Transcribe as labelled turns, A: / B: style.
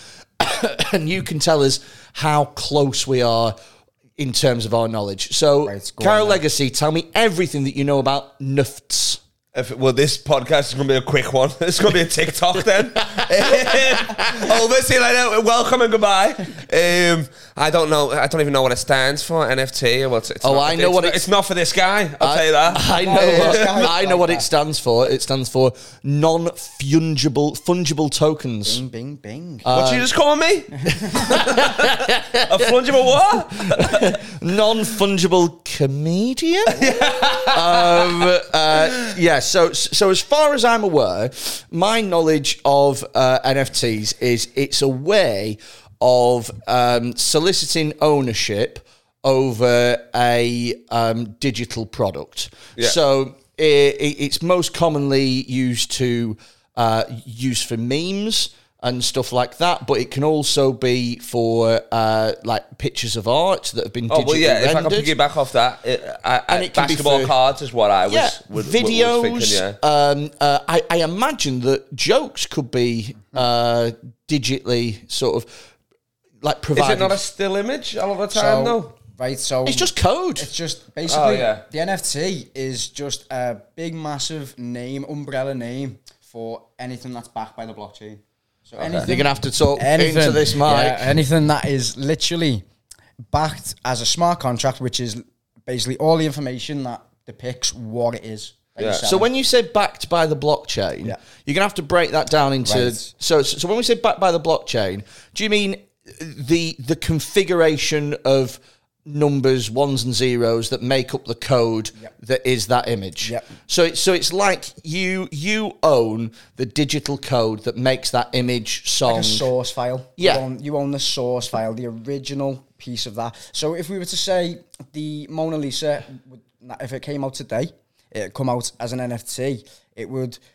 A: and you can tell us how close we are. In terms of our knowledge, so
B: Right, go on
A: Carol
B: then.
A: Legacy, tell me everything that you know about NFTs.
C: If, well, this podcast is going to be a quick one. It's going to be a TikTok then. Over, see you later. Welcome and goodbye. Um, I don't know. I don't even know what it stands for. NFT or what's. It's
A: Oh,
C: not-
A: I know
C: it's
A: what
C: not-
A: it-
C: It's not for this guy. I'll tell you that.
A: I know.
B: yeah,
A: What,
B: yeah.
A: I know what it stands for. It stands for non-fungible fungible tokens.
B: Bing, bing, bing.
A: Uh,
C: what you just call me? a fungible what?
A: Non-fungible comedian. um, uh, yeah. So, so as far as I'm aware, my knowledge of uh, NFTs is it's a way of um, soliciting ownership over a um, digital product.
C: Yeah.
A: So i i- it's most commonly used to uh, use for memes and stuff like that, but it can also be for uh, like pictures of art that have been
C: Oh
A: digitally
C: well, yeah. If I
A: rendered.
C: can piggyback off that, it, I, I,
A: And it can be
C: basketball
A: for-
C: cards is what I was.
A: yeah,
C: would- would- was
A: videos.
C: thinking, yeah.
A: um, uh, I, I imagine that jokes could be uh, digitally sort of like
C: Is
A: provided.
C: it not a still image a lot of the time
B: so,
C: though?
B: Right, so.
A: it's just code.
B: It's just basically
C: Oh, yeah.
B: the NFT is just a big, massive name, umbrella name for anything that's backed by the blockchain. So anything
A: You're gonna have to talk
B: anything
A: into this mic.
B: yeah, anything that is literally backed as a smart contract, which is basically all the information that depicts what it is. that you're
C: Yeah.
B: selling.
A: So when you say backed by the blockchain,
B: Yeah.
A: you're gonna have to break that down into.
B: Right.
A: So so when we say backed by the blockchain, do you mean the the configuration of numbers ones and zeros that make up the code that is that image?
B: Yep.
A: So it's so it's like you you own the digital code that makes that image song.
B: a source file,
A: Yeah.
B: you own, you own the source file, the original piece of that. So if we were to say the Mona Lisa, would- if it came out today, it come out as an NFT, it would